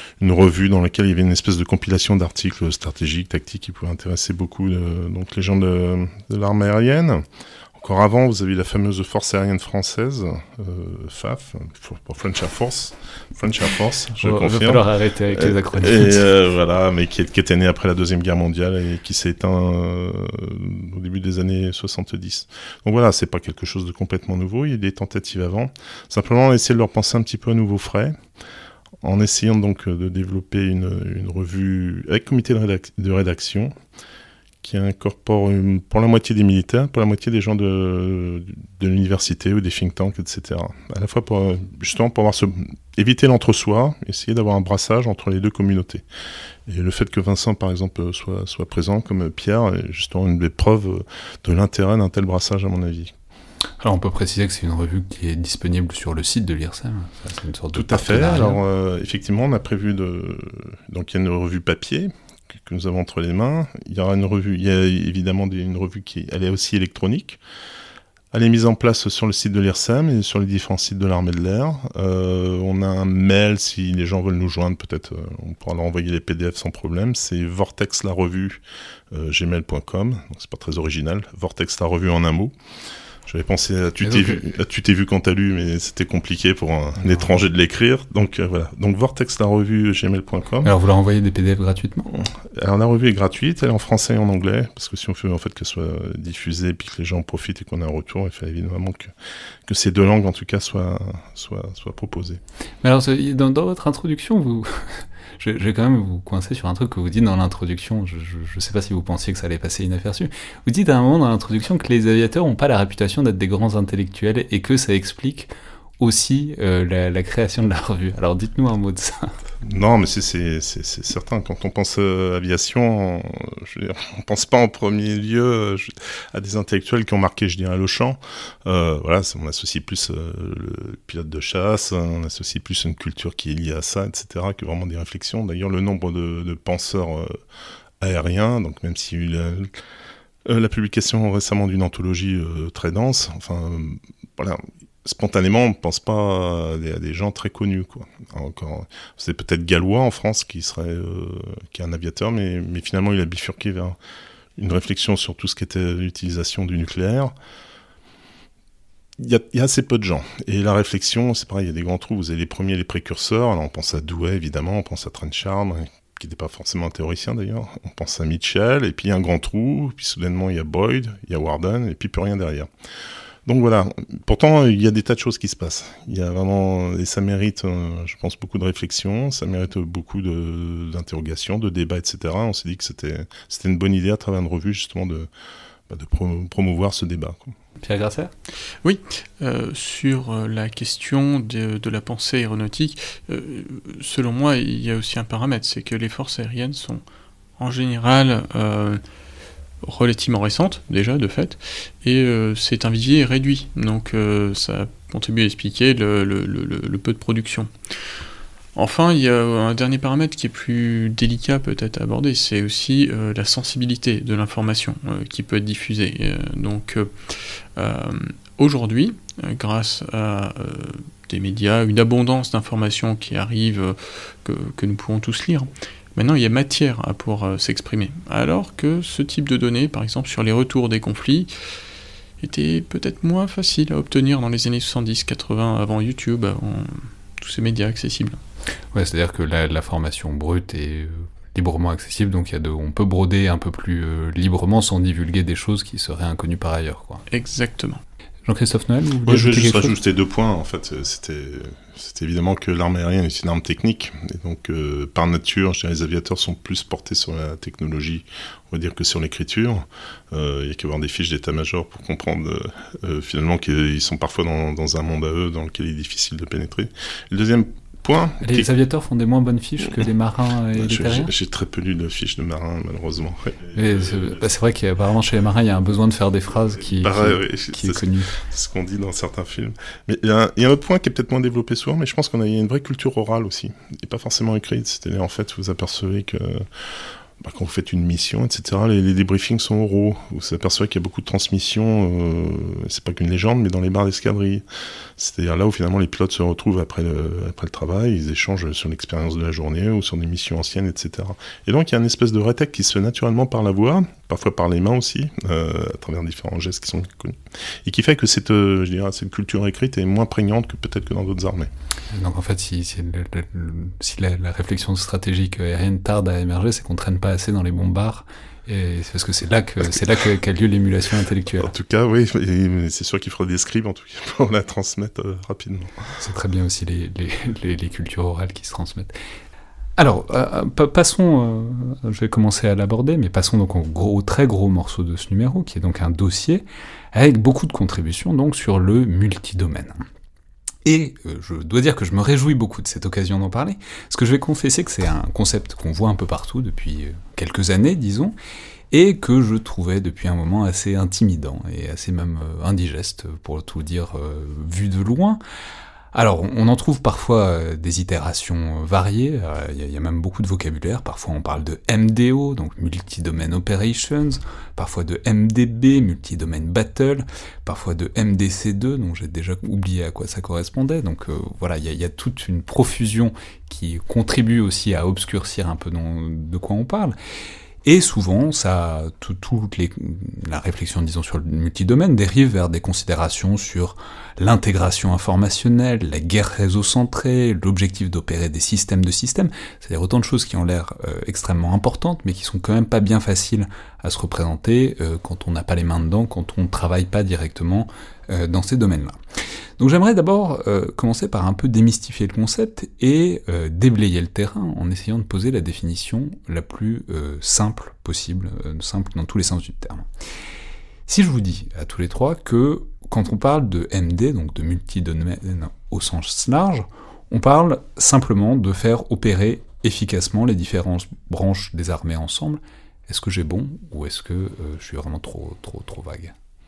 une revue dans laquelle il y avait une espèce de compilation d'articles stratégiques, tactiques, qui pouvaient intéresser beaucoup donc les gens de, de l'armée aérienne. Encore avant, vous avez la fameuse force aérienne française, euh, FAF, pour French Air Force. French Air Force, je confirme. Il va falloir arrêter avec les acronymes. Et euh, voilà, mais qui, qui, était née après la Deuxième Guerre mondiale et qui s'est éteint euh, au début des années 70. Donc voilà, c'est pas quelque chose de complètement nouveau, il y a eu des tentatives avant. Simplement, on a essayé de leur penser un petit peu à nouveau frais en essayant donc de développer une, une revue avec comité de, rédac de rédaction qui incorpore une, pour la moitié des militaires, pour la moitié des gens de, de l'université ou des think tanks, etc. À la fois pour justement pour avoir ce, éviter l'entre-soi, essayer d'avoir un brassage entre les deux communautés. Et le fait que Vincent, par exemple, soit, soit présent comme Pierre est justement une des preuves de l'intérêt d'un tel brassage, à mon avis. Alors on peut préciser que c'est une revue qui est disponible sur le site de l'IRSEM. Tout à fait. Alors euh, effectivement, on a prévu de donc il y a une revue papier nous avons entre les mains. Il y aura une revue, il y a évidemment une revue qui elle est aussi électronique. Elle est mise en place sur le site de l'IRSEM et sur les différents sites de l'armée de l'air. Euh, on a un mail, si les gens veulent nous joindre, peut-être euh, on pourra leur envoyer les PDF sans problème. C'est vortex la revue euh, gmail.com. C'est pas très original. Vortex la revue en un mot. J'avais pensé à tu t'es vu, tu t'es vu quand t'as lu, mais c'était compliqué pour un, un étranger de l'écrire. Donc euh, voilà. Donc Vortex la revue gmail.com. Alors vous leur envoyez des PDF gratuitement Alors la revue est gratuite, elle est en français et en anglais, parce que si on veut en fait qu'elle soit diffusée et puis que les gens profitent et qu'on ait un retour, il fallait évidemment que, que ces deux langues en tout cas soient, soient, soient proposées. Mais alors dans, dans votre introduction, vous je, vais quand même vous coincer sur un truc que vous dites dans l'introduction. Je ne sais pas si vous pensiez que ça allait passer inaperçu. Vous dites à un moment dans l'introduction que les aviateurs n'ont pas la réputation d'être des grands intellectuels et que ça explique aussi euh, la, création de la revue. Alors dites-nous un mot de ça. Non, mais c'est certain. Quand on pense euh, aviation, on pense pas en premier lieu euh, à des intellectuels qui ont marqué, je dirais, le champ. Euh, voilà, on associe plus euh, le pilote de chasse, on associe plus une culture qui est liée à ça, etc., que vraiment des réflexions. D'ailleurs, le nombre de, penseurs aériens, donc même eu la, la publication récemment d'une anthologie très dense, enfin, voilà, spontanément, on ne pense pas à des, gens très connus. C'est peut-être Gallois en France qui serait, euh, qui est un aviateur, mais, finalement il a bifurqué vers une réflexion sur tout ce qui était l'utilisation du nucléaire. il y, a assez peu de gens. Et la réflexion, c'est pareil, il y a des grands trous. Vous avez les premiers, les précurseurs. On pense à Douai, évidemment, on pense à Trenchard, qui n'était pas forcément un théoricien d'ailleurs. On pense à Mitchell, et puis il y a un grand trou, puis soudainement il y a Boyd, il y a Warden, et puis plus rien derrière. Donc voilà, pourtant il y a des tas de choses qui se passent. Il y a vraiment, et ça mérite, euh, je pense, beaucoup de réflexion, ça mérite beaucoup d'interrogations, de, débats, etc. On s'est dit que c'était une bonne idée à travers une revue justement de, bah, de promouvoir ce débat. Pierre Grasser Oui, euh, sur euh, la question de, la pensée aéronautique, selon moi, il y a aussi un paramètre, c'est que les forces aériennes sont en général relativement récente déjà de fait, et euh, c'est un vivier réduit, donc euh, ça contribue à expliquer le, peu de production. Enfin, il y a un dernier paramètre qui est plus délicat peut-être à aborder, c'est aussi euh, la sensibilité de l'information qui peut être diffusée. donc aujourd'hui, grâce à des médias, une abondance d'informations qui arrivent, que, nous pouvons tous lire, Maintenant, il y a matière à pouvoir euh, s'exprimer. Alors que ce type de données, par exemple sur les retours des conflits, était peut-être moins facile à obtenir dans les années 70-80, avant YouTube, avant tous ces médias accessibles. Ouais, c'est-à-dire que l'information brute est euh, librement accessible, donc il y a on peut broder un peu plus euh, librement sans divulguer des choses qui seraient inconnues par ailleurs. Quoi. Exactement. Jean-Christophe Noël vous Je vais juste rajouter deux points. En fait, c'était évidemment que l'arme aérienne est une arme technique. Et donc, euh, par nature, les aviateurs sont plus portés sur la technologie, on va dire, que sur l'écriture. Euh, il y a qu'à voir des fiches d'état-major pour comprendre euh, finalement qu'ils sont parfois dans, dans, un monde à eux dans lequel il est difficile de pénétrer. Le deuxième Point. Les aviateurs font des moins bonnes fiches que les marins et les terriens J'ai très peu lu de fiches de marins, malheureusement. Bah, c'est vrai qu'apparemment chez les marins, il y a un besoin de faire des phrases qui, qui, est, connu. C'est ce qu'on dit dans certains films. Mais il y, a un, autre point qui est peut-être moins développé souvent, mais je pense qu'on a une vraie culture orale aussi, et pas forcément écrite. C'est-à-dire, en fait, vous apercevez que bah, quand vous faites une mission, etc., les, débriefings sont oraux. Vous s'apercevez qu'il y a beaucoup de transmissions, euh, c'est pas qu'une légende, mais dans les barres d'escadrille. C'est-à-dire là où finalement les pilotes se retrouvent après le, après le travail, ils échangent sur l'expérience de la journée ou sur des missions anciennes, etc. Et donc il y a une espèce de rétec qui se fait naturellement par la voix, parfois par les mains aussi, euh, à travers différents gestes qui sont connus, et qui fait que cette, euh, je dirais, cette culture écrite est moins prégnante que peut-être que dans d'autres armées. Donc en fait, si, si, la, la, réflexion stratégique aérienne tarde à émerger, c'est qu'on traîne pas assez dans les bombards. Et c'est parce que c'est là que c'est là qu'a lieu l'émulation intellectuelle. En tout cas, oui, c'est sûr qu'il faudra des scribes en tout cas pour la transmettre euh, rapidement. C'est très bien aussi les, les, les, cultures orales qui se transmettent. Alors, euh, euh, passons, je vais commencer à l'aborder, mais passons donc au, gros, très gros morceau de ce numéro, qui est donc un dossier avec beaucoup de contributions donc sur le multidomaine. Et euh, je dois dire que je me réjouis beaucoup de cette occasion d'en parler, parce que je vais confesser que c'est un concept qu'on voit un peu partout depuis euh, quelques années, disons, et que je trouvais depuis un moment assez intimidant et assez même euh, indigeste, pour tout dire, vu de loin. Alors, on en trouve parfois euh, des itérations euh, variées, euh, il y, a même beaucoup de vocabulaire, parfois on parle de MDO, donc Multi-Domain Operations, parfois de MDB, Multi-Domain Battle, parfois de MDC2, dont j'ai déjà oublié à quoi ça correspondait, donc voilà, il y, a toute une profusion qui contribue aussi à obscurcir un peu de quoi on parle. Et souvent, ça, toute les, la réflexion, disons, sur le multidomaine dérive vers des considérations sur l'intégration informationnelle, la guerre réseau-centrée, l'objectif d'opérer des systèmes de systèmes, c'est-à-dire autant de choses qui ont l'air euh, extrêmement importantes, mais qui sont quand même pas bien faciles à se représenter euh, quand on n'a pas les mains dedans, quand on ne travaille pas directement euh, dans ces domaines-là. Donc j'aimerais d'abord euh, commencer par un peu démystifier le concept et euh, déblayer le terrain en essayant de poser la définition la plus simple possible, simple dans tous les sens du terme. Si je vous dis à tous les trois que quand on parle de MD, donc de multi-domaine au sens large, on parle simplement de faire opérer efficacement les différentes branches des armées ensemble. Est-ce que j'ai bon ou est-ce que je suis vraiment trop trop trop vague?